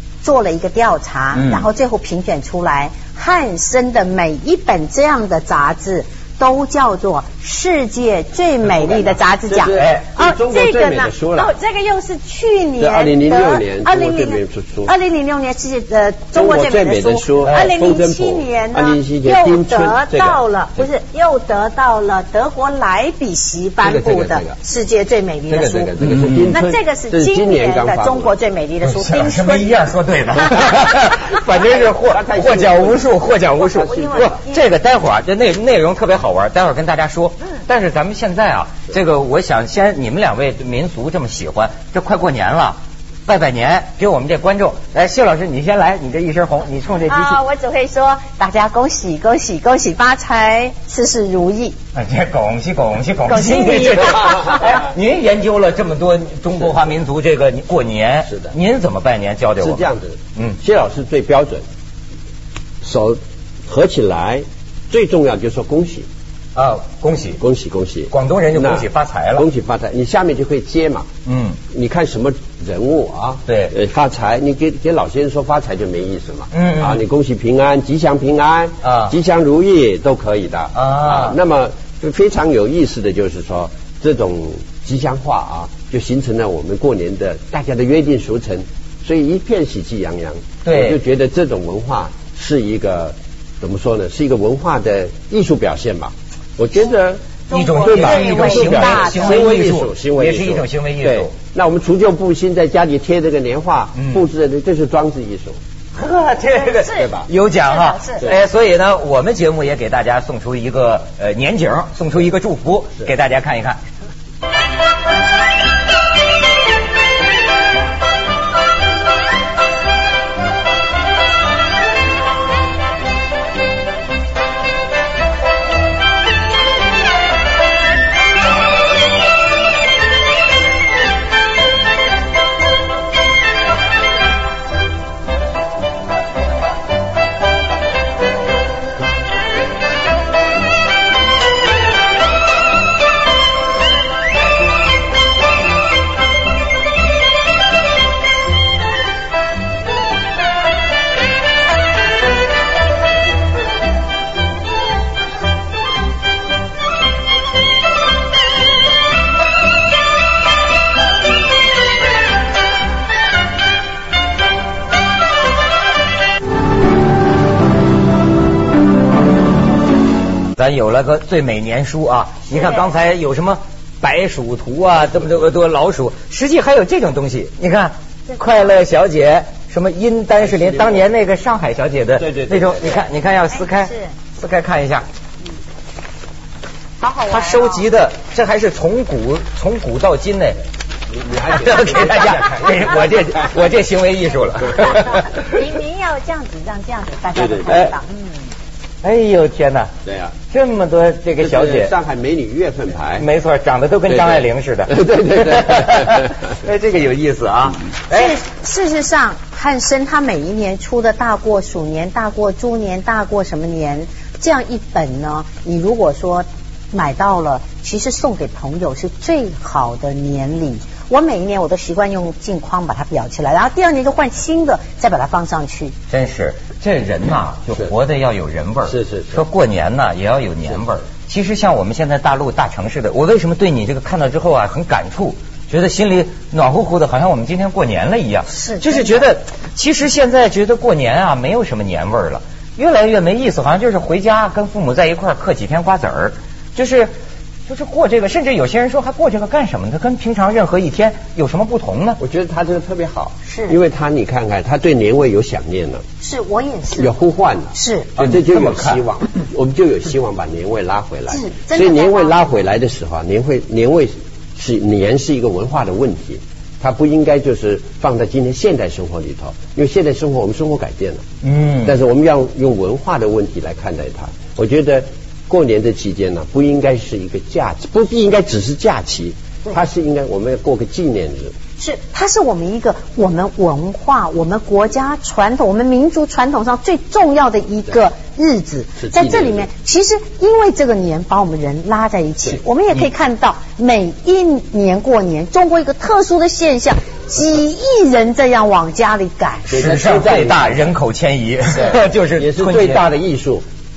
做了一个调查，嗯然后最后评选出来，汉森的每一本这样的杂志。都叫做世界最美丽的杂志奖这是这是中国最美的书了哦，这个又是去年这2006年二零零中国最美的书二零零六年世界呃中国最美的书，哎中国二最零美的零书哎七年呢2007年又丁春得这个到了不是又得到了德国莱比锡颁布这个这个的这个世界最美丽这的个书这。个这个是嗯丁那春，这个是今年刚发的布，中国最美丽的书，是啊冰什么一春。样说 对的反正是获他太兴奋获奖无数，获奖无数。我不因为我，这个待会儿这内内容特别好玩，待会儿跟大家说嗯。但是咱们现在啊，这个我想先你们两位民俗这么喜欢，这快过年了。拜拜年，给我们这观众来，谢老师你先来，你这一身红，你冲这机器，啊，我只会说大家恭喜恭喜恭喜发财，事事如 意。哎，这恭喜恭喜恭恭喜喜你你！这哎，您研究了这么多中国华民族这个过年，是的您怎么拜年交给我是们？这样子，嗯嗯，谢老师最标准，手合起来，最重要就是说恭喜，啊，恭喜恭喜恭喜，广东人就恭喜发财了那恭喜发财，你下面就会接嘛，嗯你看什么人物啊？对呃，发财，你给给老先生说发财就没意思嘛。嗯嗯啊，你恭喜平安，吉祥平安啊吉祥如意都可以的啊那么呃非常有意思的就是说，这种吉祥话啊，就形成了我们过年的大家的约定俗成，所以一片喜气洋洋。对我就觉得这种文化是一个怎么说呢？是一个文化的艺术表现吧。我觉得。一种对吧？也是一种行为中国最伟大的行为艺术，行为艺术，也是一种行为艺对术。那我们除旧布新，在家里贴这个年画嗯，布置的这是装置艺术。呵，啊这个是对吧有奖哈是的是！的哎，所以呢，我们节目也给大家送出一个呃年景，送出一个祝福是给大家看一看。咱有了个最美年书啊！你看刚才有什么白鼠图啊，这么多多老鼠，实际还有这种东西。你看，快乐小姐，什么殷丹世林，当年那个上海小姐的对对对哎嗯那种对，对你看，你看要撕开哎是，撕开看一下。好好玩啊哦他收集的这还是从古从古到今呢。你你 还给大家 看， 给我这我这行为艺术了。您您要这样子，让这样子大家都对对对看到，嗯， 哎呦天哪，对啊，这么多这个小这姐是，上海美女月份牌，没错，长得都跟张爱玲似的。 对对对对 哎，这个有意思啊。哎事，事实上，汉生他每一年出的大过鼠年、大过猪年、大过什么年这样一本呢，你如果说买到了，其实送给朋友是最好的年礼。我每一年我都习惯用镜框把它裱起来，然后第二年就换新的，再把它放上去。真是这人呐、就是活得要有人味儿。是是是说过年呐、也要有年味儿。其实像我们现在大陆大城市的，我为什么对你这个看到之后啊很感触，觉得心里暖乎乎的，好像我们今天过年了一样。是就是真的觉得其实现在觉得过年啊没有什么年味儿了，越来越没意思，好像就是回家跟父母在一块儿嗑几天瓜子儿，就是。就是过这个，甚至有些人说还过这个干什么呢？跟平常任何一天有什么不同呢？我觉得他这个特别好，是因为他你看看，他对年味有想念了，是我也是，哦有呼唤了，是啊，嗯这就这么有看 希望，我们就有希望把年味拉回来。是所真的以年味在拉拉回来的时候啊，年会年味是年是一个文化的问题，它不应该就是放在今天现代生活里头，因为现代生活我们生活改变了，嗯但是我们要用文化的问题来看待它。我觉得过年的期间呢，不应该是一个假期，不应该只是假期，它是应该我们要过个纪念日。是，它是我们一个我们文化、我们国家传统、我们民族传统上最重要的一个日子是，在纪这念里日面，其实因为这个年把我们人拉在一起对，我们也可以看到每一年过年，中国一个特殊的现象，几亿人这样往家里赶。对史上最大人口迁移， 就是也是春最节大的艺术，